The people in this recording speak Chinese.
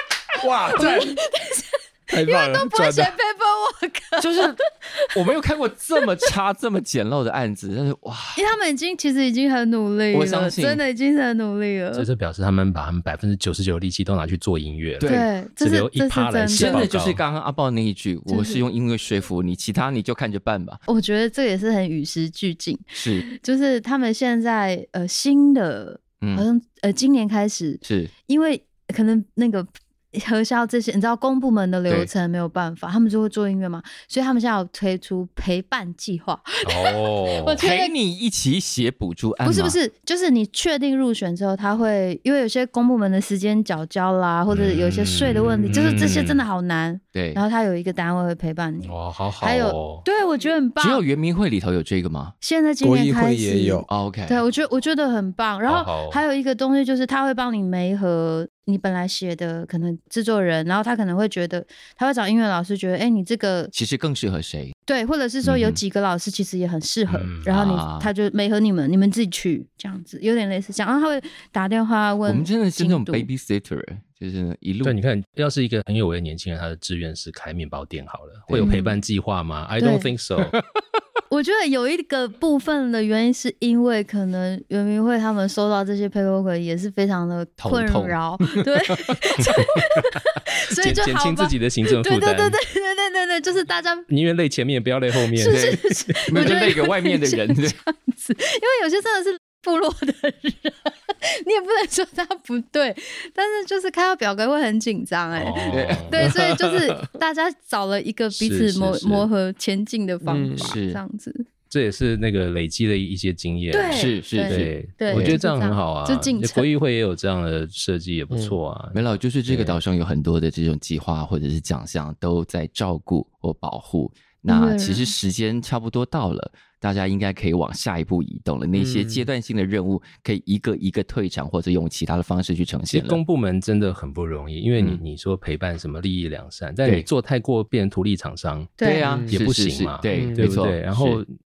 哇，赞！太棒了， 不会赚写到！ paperwork，就是我没有看过这么差、这么简陋的案子，但是哇，因为他们已经其实已经很努力我了，相信真的已经很努力了这。就表示他们把他们百分之九十九的力气都拿去做音乐了。对对，这只是留一这趴来是写真真报的的告。就是刚刚阿豹那一句，是我是用音乐说服你，其他你就看着办吧。我觉得这也是很与时俱进，是，就是他们现在呃新的，好嗯，像呃今年开始，是因为可能那个核销这些，你知道公部门的流程没有办法，他们就会做音乐嘛，所以他们现在有推出陪伴计划， 哦，觉得陪你一起写补助案吗，不是不是，就是你确定入选之后，他会因为有些公部门的时间缴交啦，或者有一些税的问题，就是这些真的好难，对，然后他有一个单位会陪伴你，哇，好好还有哦。对我觉得很只有棒，圆明会里头有这个吗现在今国年议开会始也有，哦？OK，对，我觉得我觉得很棒。然好好后哦还有一个东西就是，他会帮你媒合你本来写的可能制作人，然后他可能会觉得，他会找音乐老师觉得，哎，你这个其实更适合谁？对，或者是说有嗯几个老师其实也很适合，嗯然后你、啊他就媒合你们，你们自己去这样子，有点类似这样。然后他会打电话问，我们真的是那种进度 babysitter，就是一路对，你看，要是一个很有为的年轻人，他的志愿是开面包店好了，会有陪伴计划吗？I don't 对 think so。我觉得有一个部分的原因是因为可能圆明会他们收到这些 paperwork 也是非常的头困痛扰，对， 所以所以减就减好轻吧自己的行政负对担。对对对对对对对，就是大家宁愿累前面，不要累后面。是是是是，没 我有觉就得累给外面的人有点对像这样子，因为有些真的是部落的人，你也不能说他不对，但是就是看到表格会很紧张哎、哦，对，所以就是大家找了一个彼是此是磨是磨合前进的方嗯法，是这样子。这也是那个累积了一些经验。对是是对是，对，对我就觉得是这样这样很好啊。就进程嗯国议会也有这样的设计，也不错啊。没有，就是这个对岛上有很多的这种计划或者是奖项都在照顾或保护。音乐那人其实时间差不多到了，大家应该可以往下一步移动了。那些嗯阶段性的任务可以一个一个退场，或者用其他的方式去呈其现实了。公部门真的很不容易，因为你嗯你说陪伴什么利益良善，但你对做太过变成图利厂商对啊，啊，嗯也是不是行是嘛，对，嗯对没不错。对？然后是